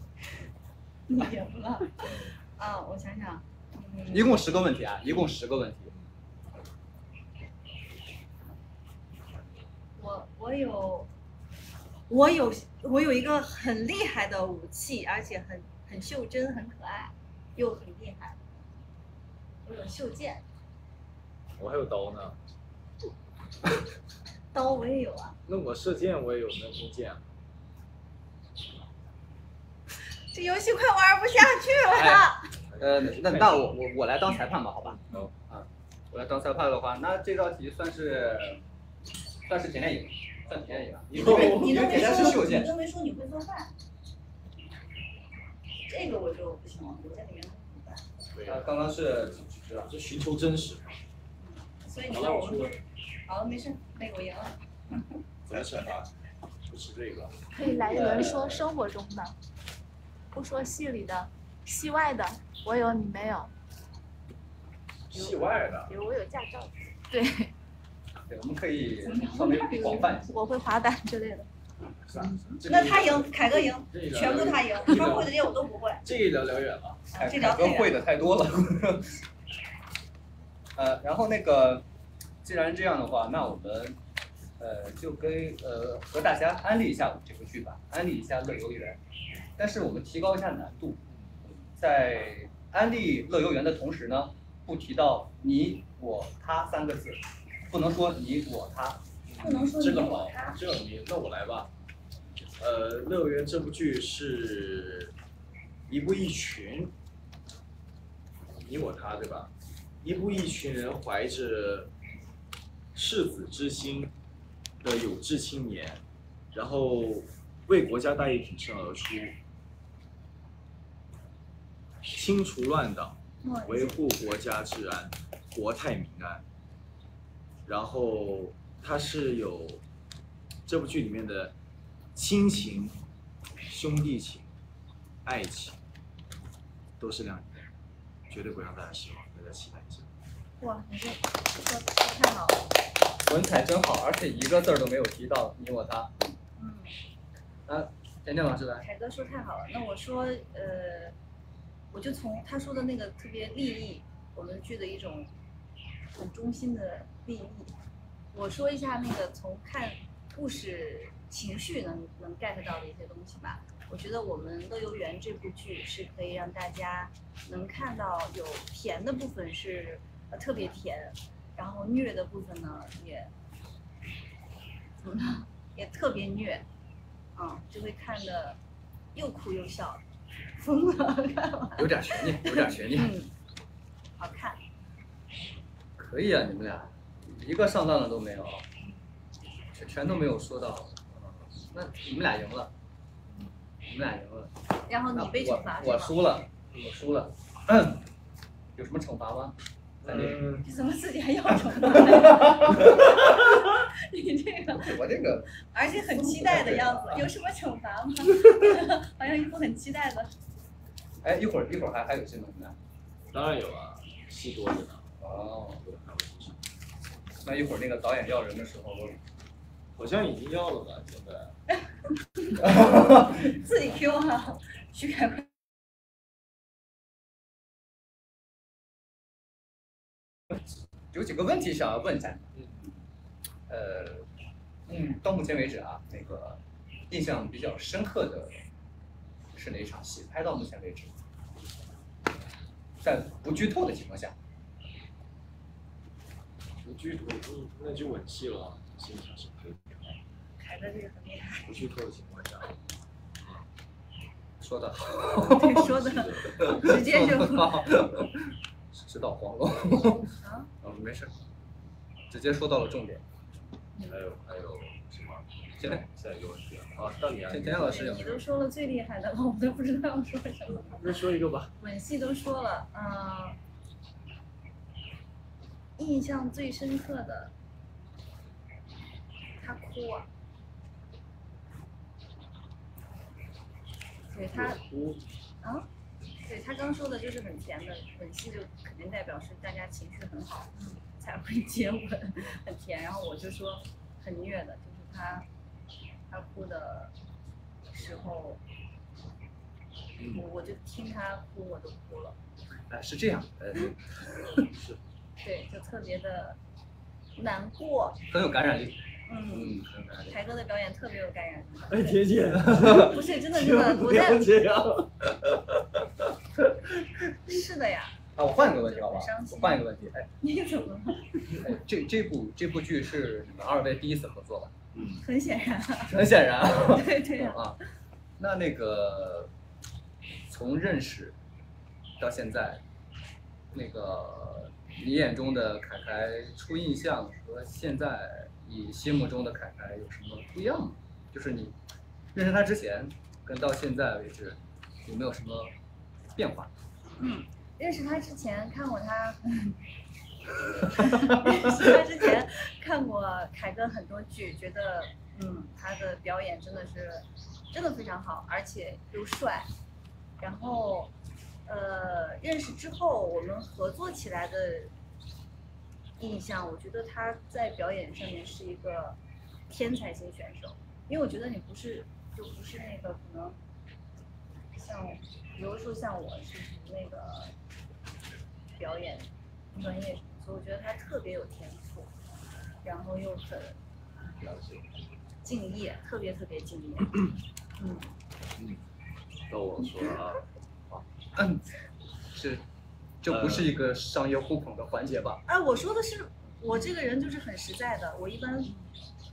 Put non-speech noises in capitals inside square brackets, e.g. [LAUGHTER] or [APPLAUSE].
你赢了。啊，我想想，嗯，一共十个问题啊，一共十个问题。我我有，我有我有一个很厉害的武器，而且很很袖珍，很可爱，又很厉害。我有袖剑，我还有刀呢。刀我也有啊。那我射箭我也有那弓箭啊。[LAUGHS] 这游戏快玩不下去了。哎呃，那那我我我来当裁判吧，好吧？好啊，我来当裁判的话，那这道题算是算是甜甜赢，算甜甜赢了，你都没说，你。都没说你会做饭。这个我就不行了，我在里面怎么办？对啊，刚刚是知道，这寻求真实。所以你让我们说，好，没事，那个我赢了。怎么惩罚？不吃这个。可以来一轮说生活中的，不说戏里的，戏外的，我有你没有。戏外的。比如我有驾照，[LAUGHS] 对，对，我们可以稍微广泛。我会滑板之类的。那他赢，凯哥赢，全部他赢，他会的这些我都不会。这一聊聊远了。凯哥会的太多了。[LAUGHS] 呃，然后那个，既然这样的话，那我们呃就跟呃和大家安利一下我们这部剧吧，安利一下乐游原，但是我们提高一下难度，在安利乐游原的同时呢，不提到你我他三个字，不能说你我他，不能说你这个好我他，这个你那我来吧。呃，《乐园》这部剧是一部一群，你我他对吧？一部一群人怀着赤子之心的有志青年，然后为国家大义挺身而出，清除乱党，维护国家治安，国泰民安。然后它是有这部剧里面的亲情、兄弟情、爱情，都是亮点，绝对不会让大家失望，大家期待一下。哇，你这说说太好了，文采真好，而且一个字儿都没有提到你我他。嗯，啊，甜甜老师来。凯哥说太好了。那我说，呃，我就从他说的那个特别利益，我们剧的一种很中心的利益。我说一下那个从看故事情绪能能 get 到的一些东西吧。我觉得我们《乐游原》这部剧是可以让大家能看到有甜的部分是呃特别甜，然后虐的部分呢也怎么呢？也特别虐，嗯，就会看的又哭又笑，疯了，看完，有点悬念，有点悬念。嗯，好看，可以啊，你们俩一个上当的都没有，全全都没有说到。嗯那你们俩赢了，你们俩赢了。然后你被惩罚我我？输了，我输了。[COUGHS] 有什么惩罚吗？在这嗯，你怎么自己还要惩罚？[LAUGHS] 你这个，我这个 [LAUGHS] 而且很期待的样子，有什么惩罚吗？[LAUGHS] 好像一副很期待的。哎，一会儿一会儿还还有新闻呢。当然有啊，戏多着呢。哦，对还有那一会儿那个导演要人的时候，好像已经要了吧？现在。自己 Q 哈啊，徐凯有几个问题想要问一下。嗯呃，嗯，到目前为止啊，那个印象比较深刻的是哪一场戏？拍到目前为止，在不剧透的情况下，不剧透，嗯那就吻戏了，欣赏是可以。凯哥这个很厉害，不剧透的情况下，说的对，说的 [LAUGHS] 直接就好，直捣黄龙。[LAUGHS] 没事，直接说到了重点。还有还有什么？现在下一个问题啊，啊，到你啊，田田老师有你都说了最厉害的了，我都不知道要说什么。[LAUGHS] 那说一个吧。吻戏都说了，嗯、印象最深刻的，他哭啊，对他哭，啊，对他刚说的就是很甜的吻戏，就肯定代表是大家情绪很好，才会接吻，很甜。然后我就说很虐的，就是他他哭的时候，我我就听他哭我都哭了。哎，是这样，呃，[LAUGHS] 是对，就特别的难过。很有感染力，嗯。台哥的表演特别有感染力。哎，田姐，不是真的真的，我在。是的呀。啊，我换一个问题好不好我换一个问题，哎，[LAUGHS] 你怎么了？哎这这部这部剧是你们二位第一次合作吧？嗯，很显然，很显然，[LAUGHS] 对对呀。啊，那那个从认识到现在，那个你眼中的凯凯初印象和现在你心目中的凯凯有什么不一样吗？就是你认识他之前跟到现在为止有没有什么变化？嗯，认识他之前看过他，[LAUGHS] 认识他之前看过凯哥很多剧，觉得嗯他的表演真的是真的非常好，而且又帅。然后呃认识之后，我们合作起来的印象，我觉得他在表演上面是一个天才型选手，因为我觉得你不是就不是那个可能像比如说像我是属于那个表演专业，所以我觉得他特别有天赋，然后又很。敬业，特别特别敬业。嗯，嗯，到我说了啊。嗯，是，这不是一个商业互捧的环节吧？哎，我说的是我这个人就是很实在的，我一般